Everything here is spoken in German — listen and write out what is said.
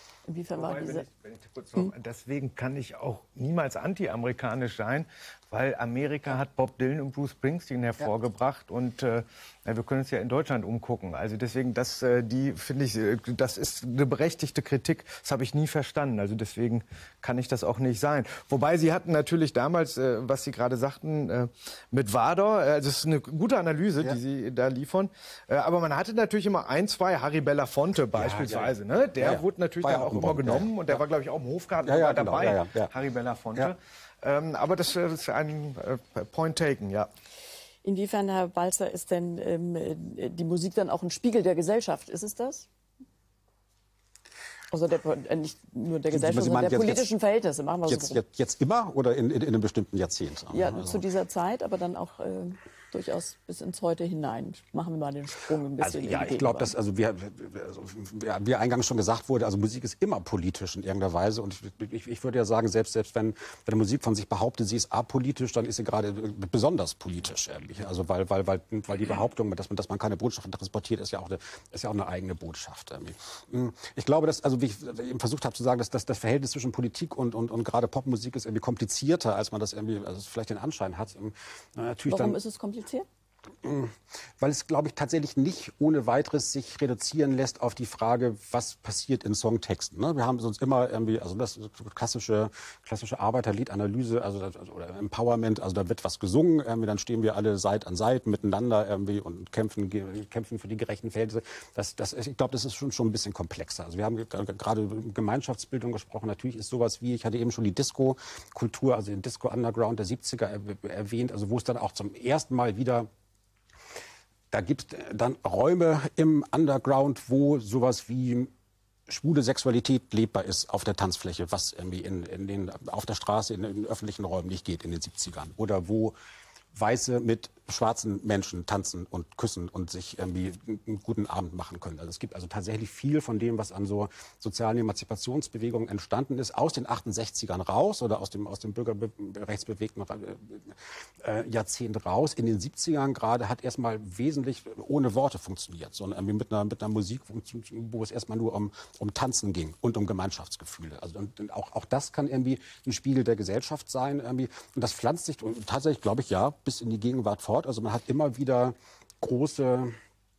Inwiefern war diese... Wenn ich, wenn ich noch, hm? Deswegen kann ich auch niemals anti-amerikanisch sein, weil Amerika hat Bob Dylan und Bruce Springsteen hervorgebracht ja. und äh, wir können uns ja in Deutschland umgucken. Also deswegen, das, äh, die finde ich, äh, das ist eine berechtigte Kritik. Das habe ich nie verstanden. Also deswegen kann ich das auch nicht sein. Wobei Sie hatten natürlich damals, äh, was Sie gerade sagten, äh, mit Wader, äh, also es ist eine gute Analyse, ja. die Sie da liefern. Äh, aber man hatte natürlich immer ein, zwei, Harry Belafonte beispielsweise. Ja, ne? Der wurde natürlich dann auch immer genommen und der war, glaube ich, auch im Hofgarten ja, genau, dabei. Harry Belafonte. Ähm, aber das, das, ist ein äh, Point taken, ja. Inwiefern, Herr Balzer, ist denn ähm, die Musik dann auch ein Spiegel der Gesellschaft? Ist es das? Also der, äh, nicht nur der Gesellschaft, sondern der jetzt, politischen jetzt, Verhältnisse. Machen wir jetzt, so jetzt, jetzt immer oder in, in, in, einem bestimmten Jahrzehnt? Ja, also. zu dieser Zeit, aber dann auch äh, durchaus bis ins Heute hinein. Machen wir mal den Sprung ein bisschen. Also, ja, ich glaube, dass also wir, also, ja, wie eingangs schon gesagt wurde, also Musik ist immer politisch in irgendeiner Weise. Und ich, ich würde ja sagen, selbst, selbst wenn, wenn Musik von sich behauptet, sie ist apolitisch, dann ist sie gerade besonders politisch. Irgendwie. Also weil, weil, weil, weil die Behauptung, dass man, dass man keine Botschaften transportiert, ist ja auch eine, ist ja auch eine eigene Botschaft. Irgendwie. Hm, ich glaube, dass, also wie ich eben versucht habe zu sagen, dass, dass das Verhältnis zwischen Politik und, und, und gerade Popmusik ist irgendwie komplizierter, als man das irgendwie, also vielleicht den Anschein hat. Natürlich Warum dann, ist es kompliziert? giltigheten. Weil es, glaube ich, tatsächlich nicht ohne weiteres sich reduzieren lässt auf die Frage, was passiert in Songtexten. Ne? Wir haben uns immer irgendwie, also das klassische, klassische Arbeiterliedanalyse, also oder Empowerment, also da wird was gesungen, irgendwie, dann stehen wir alle Seit an Seit miteinander irgendwie und kämpfen, kämpfen für die gerechten Verhältnisse. Das, das, ich glaube, das ist schon, schon ein bisschen komplexer. Also wir haben gerade Gemeinschaftsbildung gesprochen. Natürlich ist sowas wie, ich hatte eben schon die Disco-Kultur, also den Disco-Underground der 70er erwähnt, also wo es dann auch zum ersten Mal wieder da gibt es dann Räume im Underground, wo sowas wie schwule Sexualität lebbar ist auf der Tanzfläche, was irgendwie in, in den, auf der Straße, in den öffentlichen Räumen nicht geht in den 70ern. Oder wo Weiße mit schwarzen Menschen tanzen und küssen und sich irgendwie einen guten Abend machen können. Also es gibt also tatsächlich viel von dem, was an so sozialen Emanzipationsbewegungen entstanden ist, aus den 68ern raus oder aus dem, aus dem bürgerrechtsbewegten äh, Jahrzehnt raus. In den 70ern gerade hat erstmal wesentlich ohne Worte funktioniert, sondern mit einer, mit einer Musik, wo es erstmal nur um, um Tanzen ging und um Gemeinschaftsgefühle. Also und auch, auch das kann irgendwie ein Spiegel der Gesellschaft sein. Irgendwie. Und das pflanzt sich tatsächlich, glaube ich, ja, bis in die Gegenwart fort. Also man hat immer wieder große